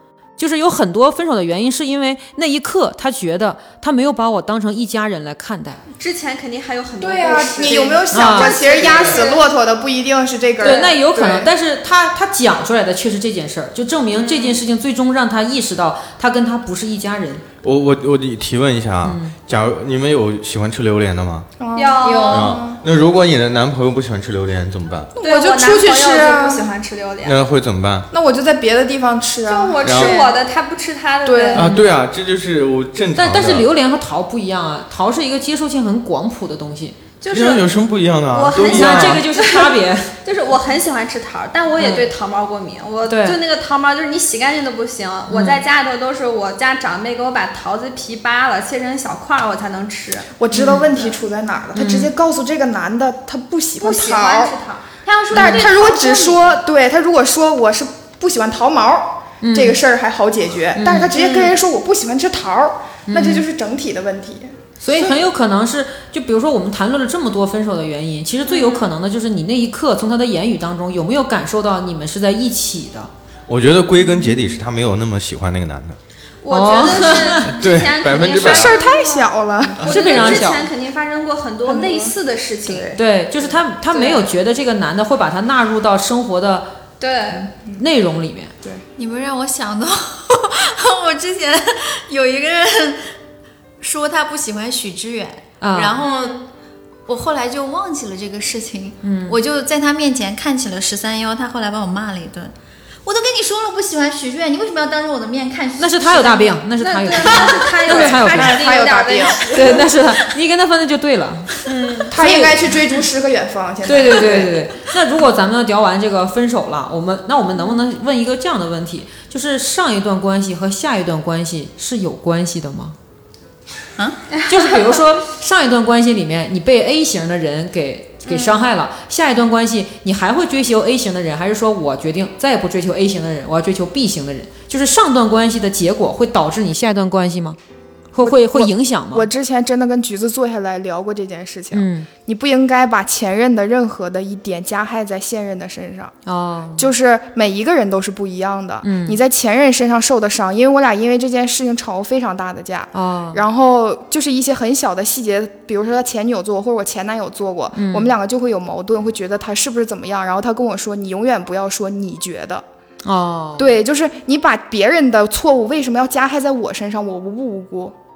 就是有很多分手的原因，是因为那一刻他觉得他没有把我当成一家人来看待。之前肯定还有很多对啊故事，你有没有想过，啊其实压死骆驼的不一定是这根儿？对，那也有可能，对但是他他讲出来的却是这件事儿，就证明这件事情最终让他意识到他跟他不是一家人。我我我得提问一下啊，嗯假如你们有喜欢吃榴莲的吗？嗯要哦啊，那如果你的男朋友不喜欢吃榴莲怎么办？对我就出去吃男朋友啊就不喜欢吃榴莲，那会怎么办？啊那我就在别的地方吃就啊。我吃嗯然后我的，他不吃他的对呗。啊，对啊，这就是我正常的。嗯但但是榴莲和桃不一样啊，桃是一个接受性很广谱的东西，就榴莲有是什么不一样的我啊？很都一样那啊。这个就是差别。就是我很喜欢吃桃儿，但我也对桃毛过敏。我对就那个桃毛，就是你洗干净都不行。我在家里头都是我家长辈给我把桃子皮扒了，切成小块儿，我才能吃。我知道问题出在哪儿了，他直接嗯告诉这个男的他不喜不欢喜桃欢儿吃，嗯桃儿，他要说但对是他如果桃儿只说对他如果说我是不喜欢桃毛，嗯这个事儿还好解决，但是他直接跟人说我不喜欢吃桃儿，那嗯这就是整体的问题。所以很有可能是，就比如说我们谈论了这么多分手的原因，其实最有可能的就是你那一刻从他的言语当中有没有感受到你们是在一起的。我觉得归根结底是他没有那么喜欢那个男的。我觉得是 对之前百肯分定之百啊发事生儿过太，小了，我是觉非常得之小前肯定发生过很多类似的事情。对，就是他他没有觉得这个男的会把他纳入到生活的对，内容里面。你们让我想到， 我之前有一个人说他不喜欢许知远，啊然后我后来就忘记了这个事情，嗯，我就在他面前看起了十三幺，他后来把我骂了一顿。我都跟你说了不喜欢许知远，你为什么要当着我的面看？那是他有大病，，那是他那有对大病。那是他有那是 他有他指定他有有大点问病题。 对，那是的，你跟他分的就对了。他嗯应该去追逐诗和远方。现在对对对对对。那如果咱们聊完这个分手了，我们那我们能不能问一个这样的问题，就是上一段关系和下一段关系是有关系的吗？啊，就是比如说上一段关系里面，你被 A 型的人给给伤害嗯了，下一段关系你还会追求 A 型的人，还是说我决定再也不追求 A 型的人，我要追求 B 型的人？就是上段关系的结果会导致你下一段关系吗？会会会影响吗？ 我之前真的跟橘子坐下来聊过这件事情，嗯你不应该把前任的任何的一点加害在现任的身上。哦，就是每一个人都是不一样的。嗯你在前任身上受的伤，因为我俩因为这件事情吵过非常大的架。哦，然后就是一些很小的细节，比如说他前女友做过，或者我前男友做过，嗯我们两个就会有矛盾，会觉得他是不是怎么样。然后他跟我说：“你永远不要说你觉得。”哦，对，就是你把别人的错误为什么要加害在我身上？我无不无辜，